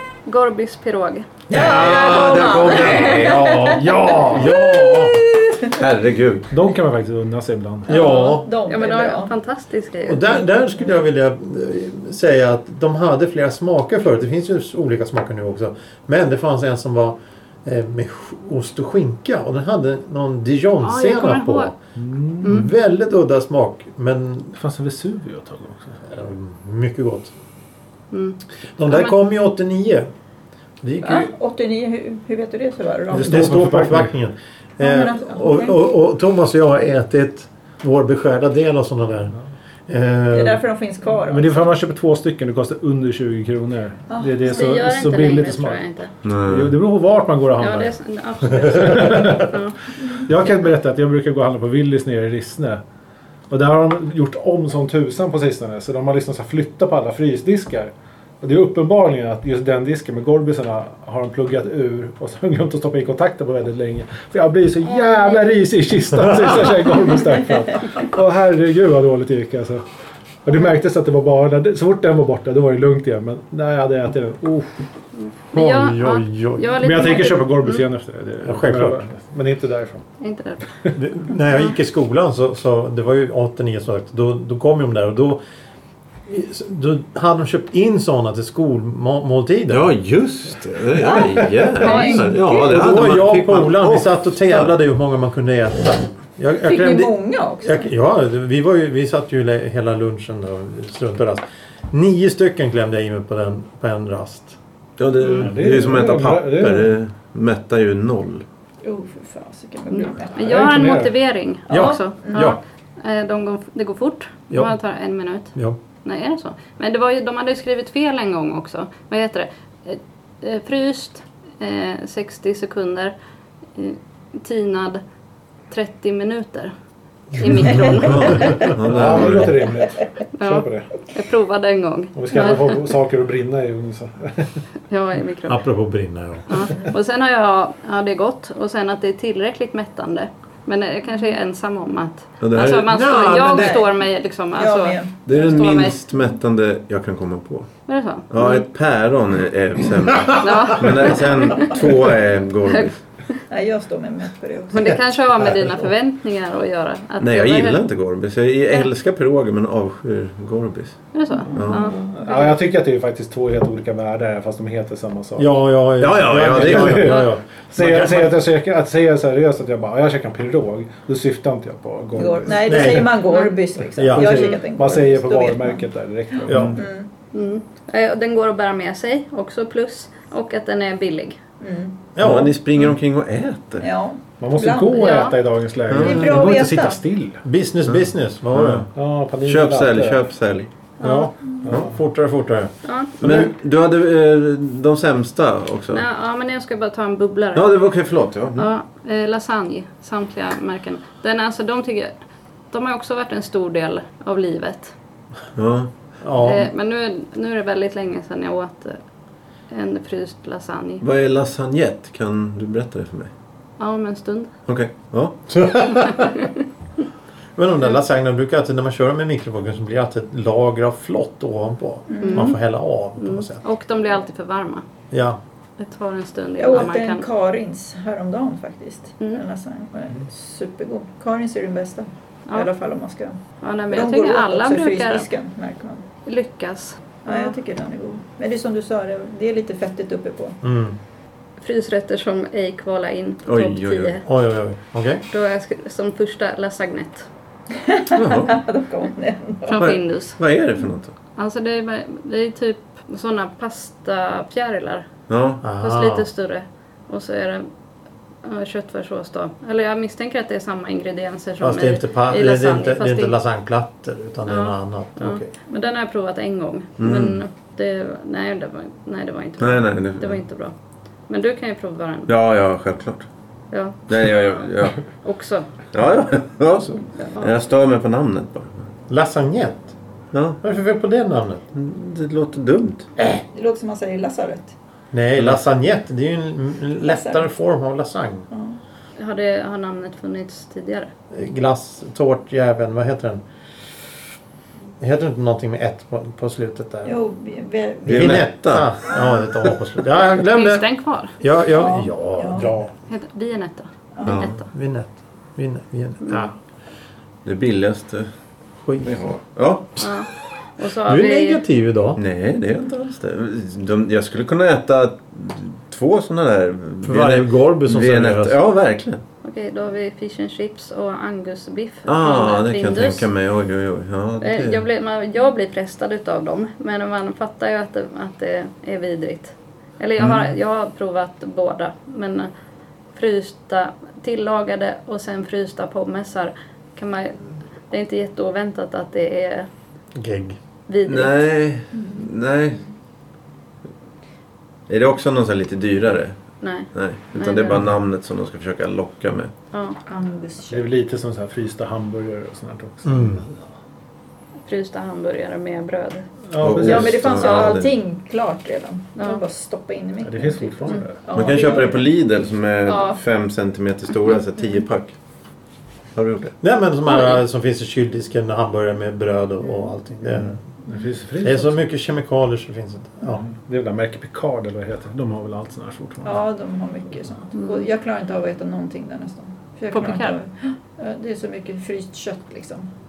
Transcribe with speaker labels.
Speaker 1: Gorbys pirog.
Speaker 2: Ja, där kom
Speaker 3: den! Ja,
Speaker 4: Ja!
Speaker 3: ja,
Speaker 5: Herregud.
Speaker 4: De kan man faktiskt unna sig ibland.
Speaker 3: ja.
Speaker 2: De
Speaker 1: Ja
Speaker 2: är
Speaker 1: men det är en
Speaker 2: bra.
Speaker 1: fantastisk grej.
Speaker 3: Och där, där skulle jag vilja eh, säga att de hade flera smaker förut. Det finns ju olika smaker nu också. Men det fanns en som var eh, med sk- ost och skinka och den hade
Speaker 1: Ja,
Speaker 3: någon
Speaker 1: jag kommer
Speaker 3: dijonsenap på.
Speaker 1: ihåg. Mm.
Speaker 3: Väldigt udda smak men
Speaker 4: Det fanns Mm. en Vesuvio ett tag också.
Speaker 3: eh, mycket gott.
Speaker 1: Mm.
Speaker 3: De där
Speaker 1: Ja, men-
Speaker 3: kom ju 89. Det gick ju
Speaker 2: Va? 89, Ah, hur, hur vet du det sådär?
Speaker 4: Det
Speaker 3: Det,
Speaker 4: står på
Speaker 3: står på
Speaker 4: förpackningen.
Speaker 3: förpackningen.
Speaker 2: Ja, men
Speaker 3: Eh,
Speaker 2: alltså,
Speaker 3: och,
Speaker 2: okej.
Speaker 3: och, och Thomas och jag har ätit vår beskärda del av sådana där.
Speaker 2: Det är
Speaker 3: Eh,
Speaker 2: därför de finns kvar.
Speaker 4: Men det är för att man köper två stycken. Det kostar under 20 kronor.
Speaker 2: Ah,
Speaker 4: Det, det är
Speaker 1: det gör
Speaker 4: så, så
Speaker 1: inte
Speaker 4: billigt
Speaker 1: längre
Speaker 4: i
Speaker 1: tror
Speaker 4: smak.
Speaker 1: jag inte.
Speaker 4: Jo,
Speaker 5: Nej.
Speaker 4: det beror på vart man går och
Speaker 1: Ja,
Speaker 4: handlar.
Speaker 1: det är, s- absolut.
Speaker 4: Jag kan berätta att jag brukar gå och handla på Willys nere i Rissne. Och där har de gjort om som tusan på sistone. Så de har liksom så här flyttat på alla frysdiskar. Och det är uppenbarligen att just den disken med gorbisarna har de pluggat ur och så har de glömt att stoppa in kontakter på väldigt länge. För jag blir så jävla risig i kistan sist jag käkade gorbis därifrån. Åh herregud vad dåligt det gick alltså. Och det märktes att det var bara där. Så fort den var borta då var det lugnt igen. Men när jag hade ätit den. Oh.
Speaker 1: Men jag,
Speaker 3: Oj,
Speaker 1: ja,
Speaker 3: oj, oj.
Speaker 1: jag är lite
Speaker 4: Men jag tänker
Speaker 1: mer-
Speaker 4: köpa gorbis igen efter det. det.
Speaker 3: Ja, självklart.
Speaker 4: Men inte därifrån.
Speaker 1: Inte det.
Speaker 3: det, när jag gick i skolan så, så det var ju 89 som sagt. Då, då kom ju de där och då, då hade de köpt in sådana till skolmåltiden.
Speaker 5: Ja, just det. det. Ja, jävlar. Ja, det
Speaker 3: och då
Speaker 5: hade
Speaker 3: var
Speaker 5: man.
Speaker 3: jag
Speaker 5: fick
Speaker 3: och
Speaker 5: man
Speaker 3: polaren, vi
Speaker 5: ofta.
Speaker 3: satt och tävlade i hur många man kunde äta. Jag,
Speaker 2: Fick
Speaker 3: jag
Speaker 2: ni
Speaker 3: klämde-
Speaker 2: många också?
Speaker 3: Jag, ja, vi, var ju, vi satt ju le- hela lunchen där och struntade rast. Nio stycken klämde jag i mig på, den, på en rast.
Speaker 5: Ja, det, det är ju som att äta papper.
Speaker 4: Det är-
Speaker 5: Det mättar ju noll.
Speaker 2: Oh, för fasiken vad blir det?
Speaker 1: Men
Speaker 4: Jag
Speaker 1: jag
Speaker 4: är
Speaker 1: har en
Speaker 4: imponerad.
Speaker 1: motivering
Speaker 3: Ja.
Speaker 1: också.
Speaker 3: Ja.
Speaker 1: Eh, De går, det går fort.
Speaker 3: Ja.
Speaker 1: Man tar en minut.
Speaker 3: Ja.
Speaker 1: Nej, är det så? Men det var ju, de hade ju skrivit fel en gång också. Vad heter det? Eh, eh, Fryst, eh, 60 sekunder, eh, tinad, 30 minuter i mikron.
Speaker 5: Ja, det
Speaker 4: Ja,
Speaker 5: var
Speaker 4: men det
Speaker 5: det.
Speaker 4: låter rimligt. Kör
Speaker 1: Ja.
Speaker 4: på det.
Speaker 1: Jag provade en gång.
Speaker 4: Om vi ska ändå få saker att brinna i ugnen så.
Speaker 1: Ja, i mikron.
Speaker 3: Apropå brinna ja.
Speaker 1: Ja. Och sen har jag, ja det är gott, och sen att det är tillräckligt mättande. Men jag kanske är ensam om att...
Speaker 5: Ja, det här
Speaker 1: alltså,
Speaker 5: är-
Speaker 1: man
Speaker 3: Ja,
Speaker 1: står,
Speaker 3: men
Speaker 1: jag
Speaker 3: det-
Speaker 1: står mig liksom... Alltså,
Speaker 2: Jag med.
Speaker 5: Det är den
Speaker 1: Står mig-
Speaker 5: minst mättande jag kan komma på.
Speaker 1: Är det så?
Speaker 3: Mm.
Speaker 5: Ja, ett päron är, är sämre.
Speaker 1: Ja.
Speaker 5: Men där- sen två är Gorbis.
Speaker 2: Nej, jag står med mätt på det också.
Speaker 1: Men det kanske har med dina förväntningar att göra. Att
Speaker 5: Nej,
Speaker 1: det
Speaker 5: jag
Speaker 1: var-
Speaker 5: gillar inte Gorbis. Jag älskar piroger men avskyr Gorbis.
Speaker 1: Är det så? Ja.
Speaker 4: Ja, jag tycker att det är faktiskt två helt olika världar fast de heter samma sak.
Speaker 3: Ja,
Speaker 5: Ja,
Speaker 3: ja,
Speaker 5: ja, ja, det
Speaker 3: ja,
Speaker 5: kan
Speaker 3: ja,
Speaker 4: jag.
Speaker 3: ja.
Speaker 4: Säga, säga att, jag käkar, att säga seriöst att jag bara, "Ja, jag käkar en pirog. Då syftar inte jag på
Speaker 2: Gor-
Speaker 4: Gorbis.
Speaker 2: Nej, då
Speaker 3: Nej.
Speaker 2: säger man Gorbis liksom.
Speaker 3: Ja.
Speaker 2: Jag har kikat en
Speaker 4: Man säger på
Speaker 2: Gorbis, då vet man.
Speaker 4: varumärket där direkt.
Speaker 3: Ja.
Speaker 1: Mm. Eh, och Den går att bära med sig, också plus. Och att den är billig.
Speaker 2: Mm.
Speaker 5: Ja,
Speaker 3: ja.
Speaker 5: ni springer omkring och äter.
Speaker 2: Ja.
Speaker 4: Man måste
Speaker 2: Ibland,
Speaker 4: gå och
Speaker 1: ja.
Speaker 4: äta i dagens läge.
Speaker 5: Det är
Speaker 4: Det
Speaker 2: bra
Speaker 4: går
Speaker 2: att
Speaker 4: inte
Speaker 2: veta.
Speaker 4: att sitta still.
Speaker 3: Business, business. Vad var det?
Speaker 4: Ja, panini
Speaker 5: Köp,
Speaker 4: latte.
Speaker 5: sälj, köp, sälj.
Speaker 3: Ja. ja. Fortare, fortare.
Speaker 1: Ja.
Speaker 5: Men du hade eh, de sämsta också.
Speaker 1: Ja, ja, men jag ska bara ta en bubblare.
Speaker 5: Ja, det var okej. Förlåt. Ja.
Speaker 1: Ja, eh, lasagne, samtliga märken. Den, är alltså, de, tycker, de har också varit en stor del av livet.
Speaker 5: Ja.
Speaker 3: Ja.
Speaker 1: Eh, men nu, nu är det väldigt länge sedan jag åt eh, en fryst lasagne.
Speaker 5: Vad är lasagnette? Kan du berätta det för mig?
Speaker 1: Ja, om en stund.
Speaker 5: Okej. Ja.
Speaker 3: Men de där lasagnen brukar alltid, när man kör dem i mikrovågen så blir det alltid ett lager av flott ovanpå.
Speaker 2: mm.
Speaker 3: Man
Speaker 1: Mm.
Speaker 3: får hälla av på något sätt.
Speaker 1: Och de blir alltid för varma.
Speaker 3: Ja.
Speaker 1: Det tar en stund
Speaker 2: Jag
Speaker 1: innan man
Speaker 2: åt
Speaker 1: kan...
Speaker 2: en Karins häromdagen faktiskt.
Speaker 1: Mm.
Speaker 2: En lasagne. Den är Supergod. Karins är den bästa.
Speaker 1: Ja.
Speaker 2: I alla fall om man ska.
Speaker 1: Ja, nej, men
Speaker 2: De
Speaker 1: jag
Speaker 2: går
Speaker 1: tycker
Speaker 2: åt
Speaker 1: alla
Speaker 2: också i
Speaker 1: brukar
Speaker 2: frysdisken, märker man.
Speaker 1: lyckas.
Speaker 2: Ja, jag tycker den är god. Men det är som du sa, det- det är lite fettigt uppe på.
Speaker 3: Mm.
Speaker 1: Frysrätter som ej kvala in på
Speaker 5: Oj,
Speaker 1: topp
Speaker 5: oj, oj.
Speaker 1: 10.
Speaker 3: Oj, oj, oj. Okej.
Speaker 1: Då är jag sk- som första lasagnet
Speaker 5: Jaha.
Speaker 2: De kom den.
Speaker 1: från
Speaker 5: Oj.
Speaker 1: Findus.
Speaker 5: Vad är det för något? då?
Speaker 1: Alltså det är, bara- det är typ sådana pastafjärilar
Speaker 5: Ja.
Speaker 1: fast
Speaker 3: Ah.
Speaker 1: lite större. Och så är det eh, köttfärssås då. Eller jag misstänker att det är samma ingredienser som
Speaker 3: Fast det är inte, pa-
Speaker 1: i
Speaker 3: det är
Speaker 1: lasagne,
Speaker 3: inte, det
Speaker 1: fast
Speaker 3: är inte
Speaker 1: det-
Speaker 3: lasagneplattor utan det är
Speaker 1: Ja.
Speaker 3: något annat.
Speaker 1: Ja.
Speaker 3: Okej.
Speaker 1: Men den har jag provat en gång.
Speaker 5: Mm.
Speaker 1: Men det, nej, det var, nej, det var inte bra.
Speaker 5: Nej, nej. Det,
Speaker 1: Det var inte bra. Men du kan ju prova den.
Speaker 5: Ja, ja, självklart.
Speaker 1: Ja,
Speaker 5: Nej, ja, ja, ja.
Speaker 1: också.
Speaker 5: Ja, ja, ja så.
Speaker 1: Ja.
Speaker 5: Jag stör mig på namnet bara.
Speaker 3: Lasagnett?
Speaker 5: Ja,
Speaker 3: Vad är det för fel på det namnet?
Speaker 5: det låter dumt.
Speaker 2: Det låter som man säger lasarett.
Speaker 3: Nej,
Speaker 1: Mm.
Speaker 3: lasagnett det är ju en m- lättare
Speaker 2: Lasagne.
Speaker 3: form av lasagne.
Speaker 1: Har, det, har namnet funnits tidigare?
Speaker 3: Glass, tårtjäveln, vad heter den? Det heter inte någonting med ett på, på slutet där? Ah,
Speaker 2: Jo, vi, vi,
Speaker 5: Violetta.
Speaker 3: Ja, det är ett A på slutet. Ja, jag
Speaker 1: Finns
Speaker 3: glömde.
Speaker 1: den kvar?
Speaker 3: Ja, ja,
Speaker 2: Ja.
Speaker 3: ja.
Speaker 2: Ja.
Speaker 3: ja.
Speaker 1: Heter Bienetta?
Speaker 5: Ja,
Speaker 1: Bienetta.
Speaker 3: Vinett. Vinett. Vinett. Ja.
Speaker 5: det billigaste
Speaker 3: Skit.
Speaker 5: vi har. Ja.
Speaker 1: Ja. Och så har
Speaker 3: Du är
Speaker 1: vi...
Speaker 3: negativ idag.
Speaker 5: Nej, det är inte alls det. De, jag skulle kunna äta två sådana där.
Speaker 3: För varje Gorby som serveras.
Speaker 5: serveras. Ja, verkligen.
Speaker 1: Okej, då har vi fish and chips och angusbiff.
Speaker 5: Ah,
Speaker 1: från
Speaker 5: det kan jag
Speaker 1: Findus.
Speaker 5: tänka mig. Oj, oj, oj. Ja, det...
Speaker 1: Eh, Jag blir, man, jag blir frestad utav dem, men man fattar ju att det, att det är vidrigt. Eller jag har,
Speaker 5: Mm.
Speaker 1: jag har provat båda, men frysta, tillagade och sen frysta pommesar. Kan man, det är inte jätteoväntat att det är
Speaker 3: Gegg.
Speaker 1: vidrigt.
Speaker 5: Nej, nej. Är det också någon sån här lite dyrare?
Speaker 1: Nej.
Speaker 5: Nej, utan
Speaker 1: Nej,
Speaker 5: det
Speaker 1: det
Speaker 5: är bara
Speaker 1: är det.
Speaker 5: namnet som de ska försöka locka med.
Speaker 1: Ja,
Speaker 4: Det är väl lite som så här frysta hamburgare och sånt också.
Speaker 3: Mm.
Speaker 1: frysta hamburgare med bröd.
Speaker 4: Ja,
Speaker 5: Och
Speaker 4: precis.
Speaker 2: Ja, men det fanns ju
Speaker 5: Ja, det-
Speaker 2: allting klart redan. Det
Speaker 1: Ja.
Speaker 2: var bara att stoppa in i
Speaker 4: Ja,
Speaker 2: mitten.
Speaker 4: det finns fortfarande.
Speaker 2: Ja,
Speaker 5: Man kan
Speaker 2: det Mm.
Speaker 5: köpa
Speaker 2: gör
Speaker 5: det på Lidl som är
Speaker 1: Ja.
Speaker 5: 5 cm stora, så 10 pack. Har du gjort det?
Speaker 3: Nej men de här som finns i kyldisken, hamburgare med bröd och, och allting. Det,
Speaker 5: Mm.
Speaker 4: Det finns ju fryst
Speaker 3: det är så
Speaker 4: också.
Speaker 3: mycket kemikalier så det finns inte. Ja.
Speaker 4: Mm. Det är väl det där märket Picard eller vad det heter. De har väl allt sånt här fortfarande.
Speaker 2: Ja, de har mycket sånt.
Speaker 1: Mm.
Speaker 2: Och jag klarar inte av att äta någonting där nästan. För jag
Speaker 1: På
Speaker 2: klarar inte
Speaker 1: Picard?
Speaker 2: av- Ja, Det är så mycket fryst kött liksom.